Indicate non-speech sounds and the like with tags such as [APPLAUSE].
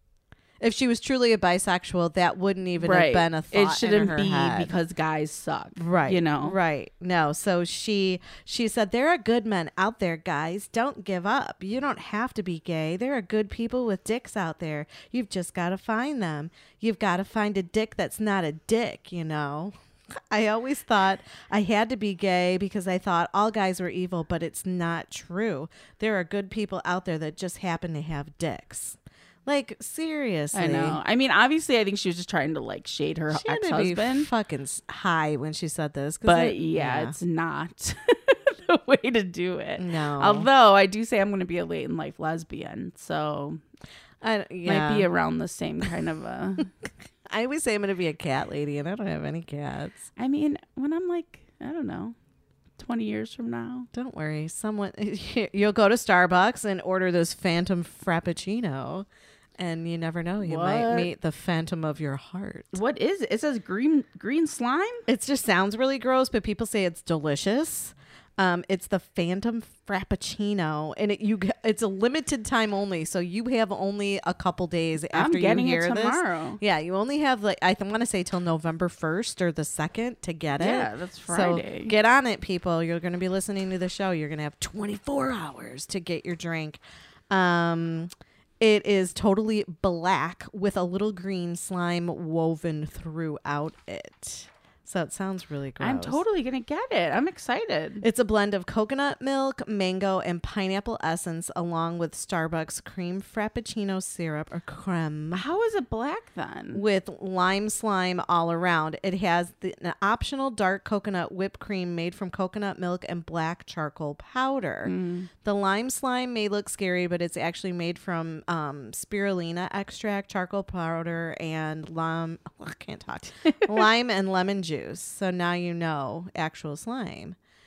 if she was truly a bisexual, that wouldn't even have right. been a thought. it shouldn't in her be head. because guys suck. right You know. right no so she she said there are good men out there guys don't give up you don't have to be gay there are good people with dicks out there you've just got to find them you've got to find a dick that's not a dick you know [LAUGHS] I always thought I had to be gay because I thought all guys were evil, but it's not true. There are good people out there that just happen to have dicks. Like seriously, I know. I mean, obviously, I think she was just trying to like shade her She had ex to be husband. fucking s- high when she said this. 'cause but it- yeah, it's not [LAUGHS] the way to do it. No. Although I do say I'm going to be a late in life lesbian, so I, yeah. might be around the same kind of a. I always say I'm going to be a cat lady, and I don't have any cats. I mean, when I'm like, I don't know, 20 years from now. Don't worry, someone [LAUGHS] you'll go to Starbucks and order this phantom frappuccino, and you never know, you might What? meet the phantom of your heart. What is it? It says green green slime. It just sounds really gross, but people say it's delicious. Um, it's the Phantom Frappuccino, and it you g- it's a limited time only, so you have only a couple days after getting it you hear this. tomorrow. Yeah, you only have like I want to say till November first or the second to get it. Yeah, that's Friday. So get on it, people. You're going to be listening to the show. You're going to have 24 hours to get your drink. Um, it is totally black with a little green slime woven throughout it. So it sounds really gross. I'm totally gonna get it. I'm excited. It's a blend of coconut milk, mango, and pineapple essence, along with Starbucks cream frappuccino syrup or creme How is it black then? with lime slime all around. It has the, an optional dark coconut whipped cream made from coconut milk and black charcoal powder. The lime slime may look scary, but it's actually made from um, spirulina extract, charcoal powder, and lime. [LAUGHS] I can't talk. lime and lemon juice. So now you know actual slime.